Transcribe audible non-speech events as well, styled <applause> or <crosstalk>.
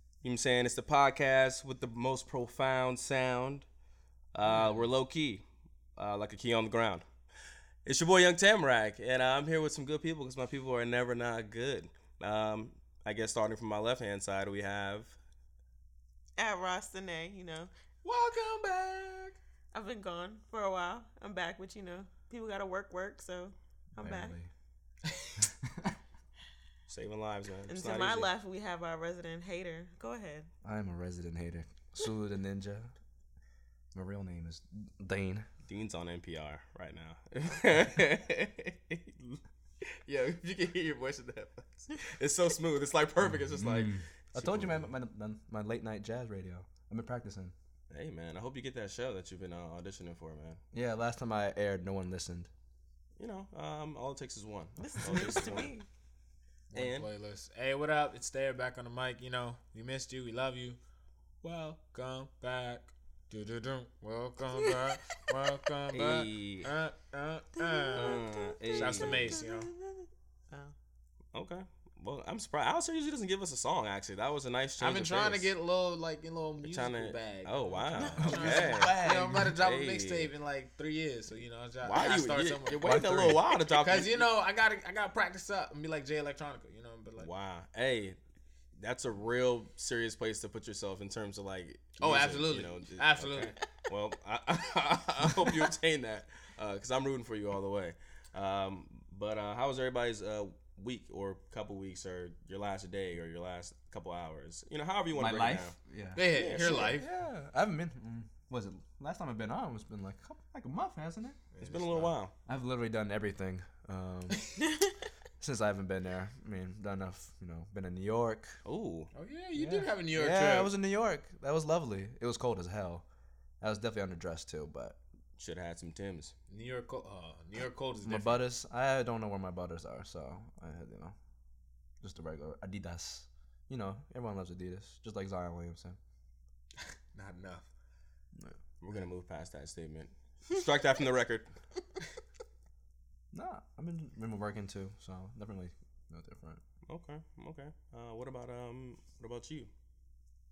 You know what I'm saying? It's the podcast with the most profound sound. Mm-hmm. Uh, We're low key, uh, like a key on the ground. It's your boy Young Tamarack, and I'm here with some good people because my people are never not good. Um, I guess starting from my left hand side, we have. At Rastane, you know. Welcome back. I've been gone for a while. I'm back, but you know, people gotta work work, so I'm back. Literally. Saving lives, man. And It's to not my easy. left we have our resident hater. Go ahead. I am a resident hater. Sulu the Ninja. My real name is Dane. Dean's on NPR right <laughs> now. <laughs> Yo, if you can hear your voice in that, it's so smooth. It's like perfect. It's just like Mm. I told you, man, my, my, my late night jazz radio. I've been practicing. Hey man, I hope you get that show that you've been uh, auditioning for, man. Yeah, last time I aired, no one listened. You know, um, all it takes Oh, is one. This All it is news <laughs> takes to one. me. One And- playlist. Hey, what up? It's there back on the mic. You know, we missed you. We love you. Welcome back. Do do do. <laughs> Welcome back. Welcome back. Hey. Uh, uh, uh. Uh, Shouts to hey. Mace, yo. Okay. Well, I'm surprised. Alistair usually doesn't give us a song. Actually, that was a nice change. I've been of trying to pace. get a little like a little You're musical trying to- bag. Oh wow. Trying to- Okay. You know, I'm about to drop Hey. a mixtape in like three years, so you know, I was trying Why to you? start you somewhere. you're waiting a little while to drop. Cause this- you know, I gotta I gotta practice up and be like Jay Electronica, you know, but like Wow. Hey, that's a real serious place to put yourself in terms of like. Oh, music, absolutely. you know, just- Absolutely. okay. Well, I, <laughs> I hope you obtain that because I'm rooting for you all the way. Um, but uh, how was everybody's uh, week or couple weeks or your last day or your last couple hours? You know, however you want to break it down. Yeah. Go ahead, Yeah, your sure. life. Yeah. I haven't been. mm, Was it last time I've been on? It's been like a couple- like a month, hasn't it? It's been a little while. I've literally done everything <laughs> um, since I haven't been there. I mean, done enough. You know, been in New York. Ooh. Oh yeah, you Yeah. did have a New York yeah, trip. I was in New York. That was lovely. It was cold as hell. I was definitely underdressed too, but Should have had some Tim's. New York, co- uh, New York cold is my different. butters. I don't know where my butters are, so I had you know, just a regular Adidas. You know, everyone loves Adidas, just like Zion Williamson. Not enough. We're gonna move past that statement. Strike that from the record. Nah, I've been been working too, so nothing really no different. Okay. Okay. Uh, what about um? What about you,